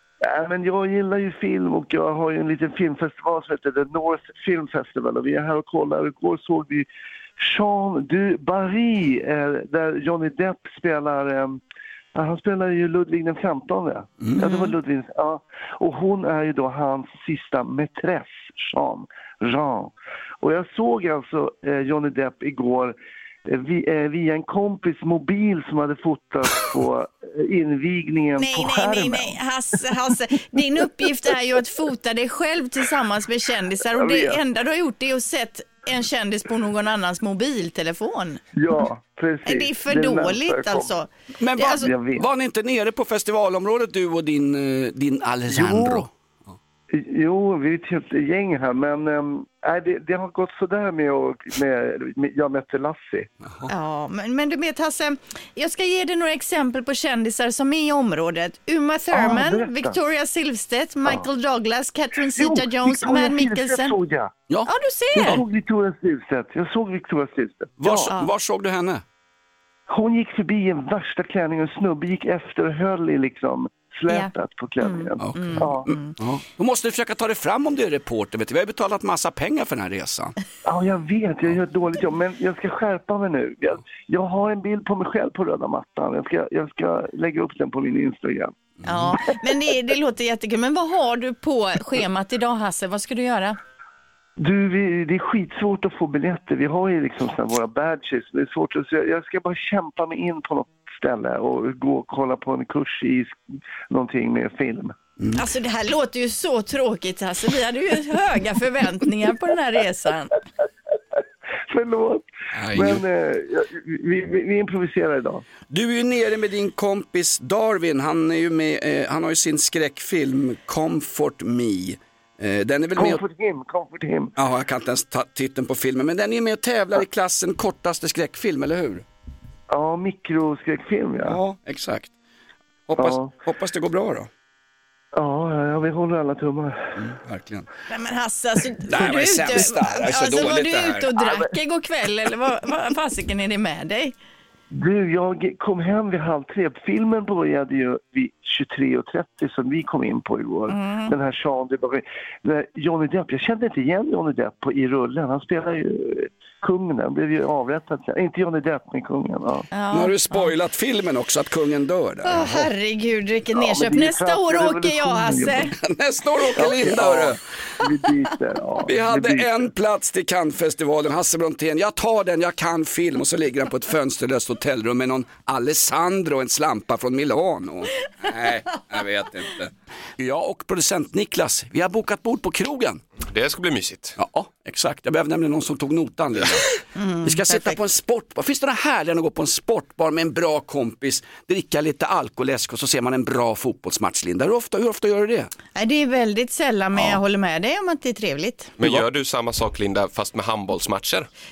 Nej, men jag gillar ju film och jag har ju en liten filmfestival som heter The North Film Festival och vi är här och kollar. Igår såg vi Jean du Barry eh, där Johnny Depp spelar eh, ja, han spelar ju Ludvig den 15. Ja, det var Ludvig, ja. Och hon är ju då hans sista mätress, Jean. Jean. Och jag såg alltså eh, Johnny Depp igår eh, vi, eh, via en kompis mobil som hade fotat på eh, invigningen Nej, på nej, skärmen. nej, nej, Hasse, Hasse. Din uppgift är ju att fota dig själv tillsammans med kändisar och det enda du har gjort är att sett en kändis på någon annans mobiltelefon. Ja, precis. Det är för Det dåligt alltså. Men var, alltså- var ni inte nere på festivalområdet du och din, eh, din Alessandro? Jo, vi är ett helt gäng här, men nej, det, det har gått sådär med, och, med, med jag mötte Lassie. Ja, men, men du vet Hasse, jag ska ge dig några exempel på kändisar som är i området. Uma Thurman, berätta. Victoria Silvstedt, Michael Douglas, Catherine Jo, Zeta-Jones, Mad Mikkelsen. såg jag. Ja. Ja, du Jag ser. såg Victoria Silvstedt. Jag såg Victoria Silvstedt. Var, Ja. var såg du henne? Hon gick förbi i en värsta klänning och en snubbe gick efter och höll i liksom slätet på klänningen. Okej. Ja. Ja. Då måste du försöka ta dig fram om du är reporter. Vet du. Vi har betalat massa pengar för den här resan. ja, jag vet. Jag gör ett dåligt jobb, men jag ska skärpa mig nu. Jag, jag har en bild på mig själv på röda mattan. Jag ska, jag ska lägga upp den på min Instagram. Ja, men det, det låter jättekul. Men vad har du på schemat idag Hasse? Vad ska du göra? Du, vi, det är skitsvårt att få biljetter. Vi har ju liksom våra badges. Det är svårt att, så jag, jag ska bara kämpa mig in på något ställe och gå och kolla på en kurs i någonting med film. Alltså det här låter ju så tråkigt Hasse. Vi hade ju höga förväntningar på den här resan. Förlåt, Nej, men eh, vi, vi, vi improviserar idag. Du är ju nere med din kompis Darwin. Han, är ju med, eh, han har ju sin skräckfilm Comfort Me. Eh, den är väl med och, Comfort him, comfort him. ja, jag kan inte ens ta titeln på filmen, men den är med och tävlar i klassen kortaste skräckfilm, eller hur? Ja, mikroskräckfilm ja. Ja, exakt. Hoppas, Ja. hoppas det går bra då. Ja, ja, vi håller alla tummar. Verkligen. Nej men Hasse, alltså, var du är ute, alltså, var dåligt du det här. ute och drack igår kväll eller vad, vad fasiken är det med dig? Du, jag kom hem vid halv tre. Filmen började ju vid 23.30 som vi kom in på igår. Mm. Den här Sean. När Johnny Depp, jag kände inte igen Johnny Depp på, i rullen. Han spelar ju kungen, blev ju avrättad. sen. Inte Johnny Depp, men kungen. Ja. Nu har du spoilat filmen också, att kungen dör där. Åh herregud det är ju Nästa år åker jag Hasse. Nästa år åker Linda, hörru. Vi byter. Ja, Vi hade en plats till Cannesfestivalen, Hasse Brontén. Jag tar den, jag kan film. Och så ligger han på ett fönsterlöst hotellrum med någon Alessandro, en slampa från Milano. Nej, jag vet inte. Jag och producent Niklas, vi har bokat bord på krogen. Det ska bli mysigt. Ja, exakt. Jag behöver nämligen någon som tog notan. Linda. vi ska sitta perfekt. på en sportbar. Finns det något härligare än att gå på en sportbar med en bra kompis, dricka lite alkoläsk och så ser man en bra fotbollsmatch, Linda? Hur ofta, hur ofta gör du det? Det är väldigt sällan men jag håller med dig om att det är trevligt. Men gör du samma sak Linda, fast med handbollsmatcher?